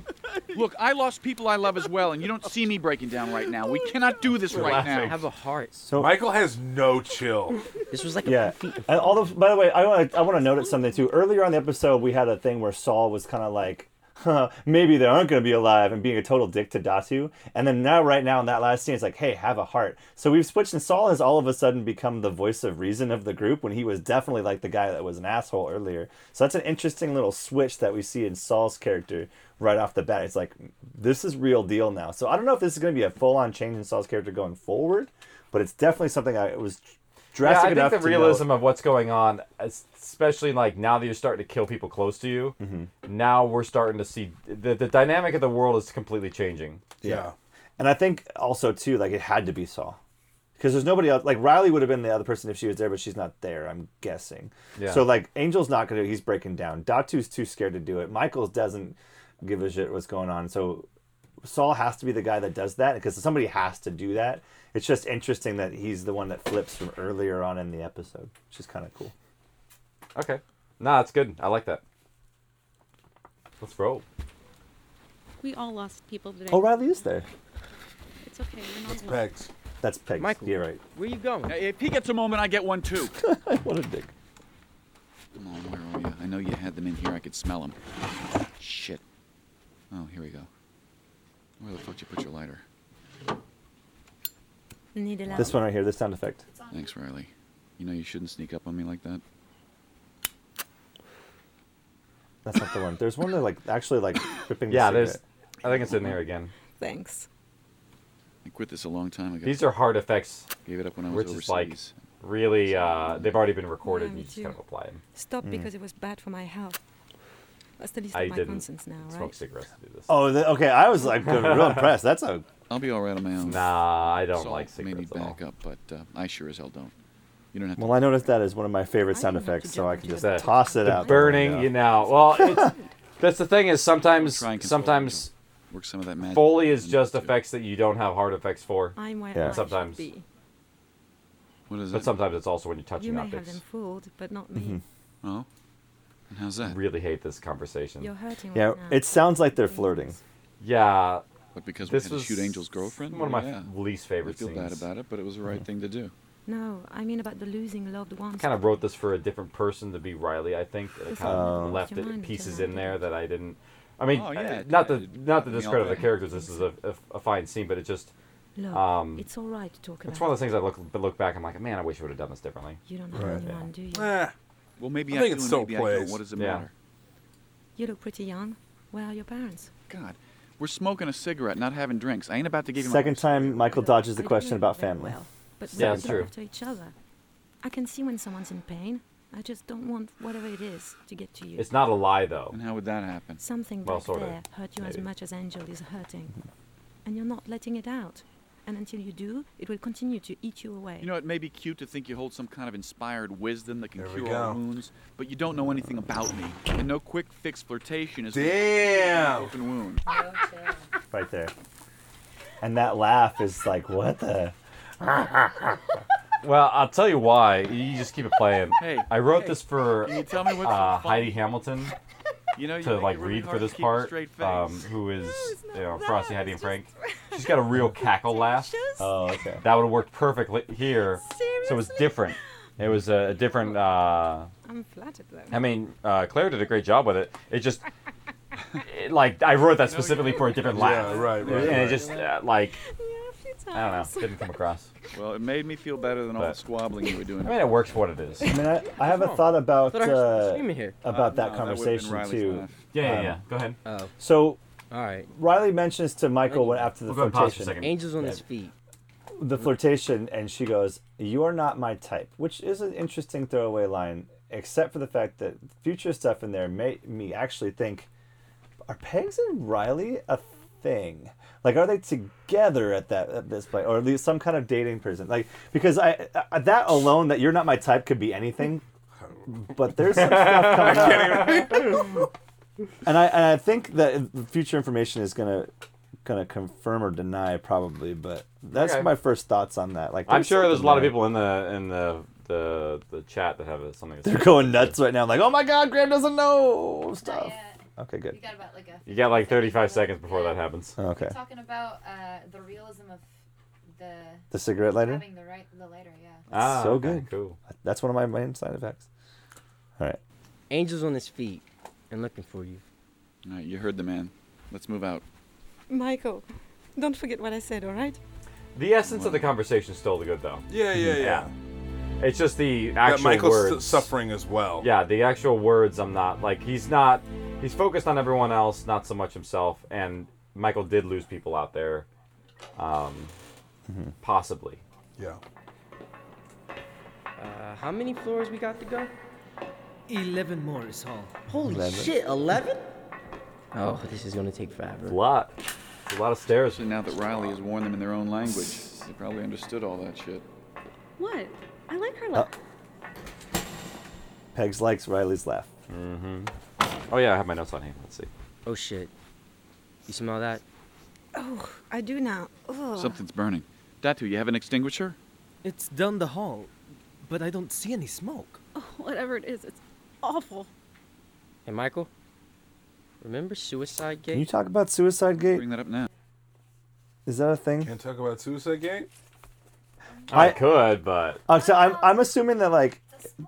Look, I lost people I love as well, and you don't see me breaking down right now. We cannot do this We're right laughing. now. Have a heart. Michael has no chill. This was like yeah. And although, by the way, I want to I want to notice something too. Earlier on the episode, we had a thing where Saul was kind of like, huh, maybe they aren't going to be alive and being a total dick to Datu. And then now, right now, in that last scene, it's like, hey, have a heart. So we've switched, and Saul has all of a sudden become the voice of reason of the group when he was definitely like the guy that was an asshole earlier. So that's an interesting little switch that we see in Saul's character right off the bat. It's like, this is real deal now. So I don't know if this is going to be a full on change in Saul's character going forward, but it's definitely something I was. yeah, Drastic I enough think to the know- realism of what's going on, especially like now that you're starting to kill people close to you, Mm-hmm. now we're starting to see the, the dynamic of the world is completely changing. Yeah. And I think also too, like it had to be Saul. Because there's nobody else. Like Riley would have been the other person if she was there, but she's not there. I'm guessing. Yeah. So like Angel's not gonna. He's breaking down. Datu's too scared to do it. Michael's doesn't give a shit what's going on. So Saul has to be the guy that does that because somebody has to do that. It's just interesting that he's the one that flips from earlier on in the episode, which is kind of cool. Okay. Nah, that's good. I like that. Let's roll. We all lost people today. Oh, Riley is there. It's okay. You're not alone. That's Pegs. Michael. You're right. Where you going? If he gets a moment, I get one too. what a dick. Come on, where are you? I know you had them in here. I could smell them. Shit. Oh, here we go. Where the fuck did you put your lighter? Need a This one right here, this sound effect. Thanks, Riley. You know you shouldn't sneak up on me like that. That's not the one. There's one that like actually like ripping. Yeah, there's. I think it's in there again. Thanks. I quit this a long time ago. These are hard effects. Gave it up when I was Which overseas. is like really. Uh, they've already been recorded. and you just kind of apply them. Stop because it was bad for my health. That's the least Mm. I of my didn't conscience now, smoke right? cigarettes to do this. Oh, the, okay. I was like real impressed. That's a. I'll be all right on my own. Nah, I don't Saul like made me cigarettes at all. back up, but uh, I sure as hell don't. You don't have to. Well, I noticed that is one of my favorite sound effects, so I can just toss it the out. the Burning, window. you know. Well, it's, that's the thing is sometimes sometimes work some of that magic. Foley is just effects that you don't have hard effects for. Uh, I'm where And I Sometimes, should be. What is it? but sometimes it's also when you're You touching may have optics. them fooled, but not me. Mm-hmm. Oh, and how's that? Really hate this conversation. You're hurting Yeah, Oh, right now. it sounds like they're flirting. Yeah. But because this we had was to shoot Angel's girlfriend. One of my yeah. f- least favorite I feel bad scenes. Mm-hmm. about it, but it was the right thing to do. No, I mean about the losing loved ones. kind of wrote this for a different person to be Riley, I think. and I This kind is- of left Your it mind pieces cannot in there that I didn't. I mean, Oh, yeah, uh, not I- the not the I mean, discredit of the okay. characters. This is a, a, a fine scene, but it just Look, um, it's all right to talk it's about. one of those things I look but look back. I'm like, man, I wish I would have done this differently. You don't have anyone, do you? Well, maybe I I, think do it's and so maybe I don't. plays. What does it Yeah. matter? You look pretty young. Where are your parents? God, we're smoking a cigarette, not having drinks. I ain't about to give you my Second time, Michael dodges the question about family. But Yeah, we that's look true. after each other. I can see when someone's in pain. I just don't want whatever it is to get to you. It's not a lie though. And how would that happen? Something well, back sort there of. hurt you as maybe. much as Angel is hurting. And you're not letting it out. And until you do, it will continue to eat you away. You know, it may be cute to think you hold some kind of inspired wisdom that can we cure go. all wounds, but you don't know anything about me, and no quick fix flirtation is Damn. an open wound. Right there. And that laugh is like, what the? Well, I'll tell you why. You just keep it playing. Hey, I wrote hey, this for can you tell me what's uh, so Heidi Hamilton You know, you to make like it really read for hard to this keep a part, straight face. um, who is you know Frosty, Heidi, and Frank. She's got a real cackle laugh. Oh, okay. That would have worked perfectly here. So it was different. It was a, a different. Uh, I'm flattered though. I mean, uh, Claire did a great job with it. It just, it, like, I wrote that specifically for a different Yeah, laugh. right, right, And it right. just uh, like, I don't know, didn't come across. Well, it made me feel better than all the squabbling you were doing. I mean, it works for what it is. I mean, I, I have a Oh. thought about Thought I heard uh, screaming here. about Uh, that no, that would've been conversation Riley's too. laugh. Yeah, yeah, Um, yeah. Go ahead. uh, Oh. So, All right. Riley mentions to Michael when after the We'll go and pause for flirtation, a second. Angels on his feet. The flirtation, and she goes, "You are not my type," which is an interesting throwaway line, except for the fact that future stuff in there made me actually think, are Pegs and Riley a thing? Like, are they together at that at this point, or at least some kind of dating person? Like, because I, I that alone, that you're not my type, could be anything. But there's some stuff coming up and I and I think that the future information is gonna gonna confirm or deny probably, but that's Okay. my first thoughts on that. Like I'm sure there's a lot of something people in the in the the, the chat that have uh, something. to there. They're say. going nuts right now. Like, oh my God, Graham doesn't know stuff. Okay, good. got about like a You got like 35 seconds before that happens. Okay. talking about uh, the realism of the The cigarette lighter. having the right the lighter, yeah. Ah, so okay, good. Cool. That's one of my main side effects. All right. Angels on his feet and looking for you. All right, you heard the man. Let's move out. Michael, don't forget what I said, all right? The essence of the conversation is still the good though. Yeah, yeah, yeah. It's just the That actual Michael's words. su- suffering as well. Yeah, the actual words I'm not like he's not he's focused on everyone else, not so much himself, and Michael did lose people out there. Um Mm-hmm. possibly. Yeah. Uh, how many floors we got to go? 11 Morris Hall. Holy Eleven. shit, 11? Oh, this is gonna take forever. A lot. A lot of stairs. Now that Riley has warned them in their own language, they probably understood all that shit. What? I like Uh, her look. Pegs likes Riley's laugh. Mm-hmm. Oh yeah, I have my notes on him. Let's see. Oh shit. You smell that? Oh, I do now. Ugh. Something's burning. Datu, you have an extinguisher? It's down the hall, but I don't see any smoke. Oh, Whatever it is, it's awful. Hey, Michael. Remember Suicide Gate? Can you talk about Suicide Gate? Bring that up now. Is that a thing? Can't talk about Suicide Gate? I could, but Uh, so I'm, I'm assuming that like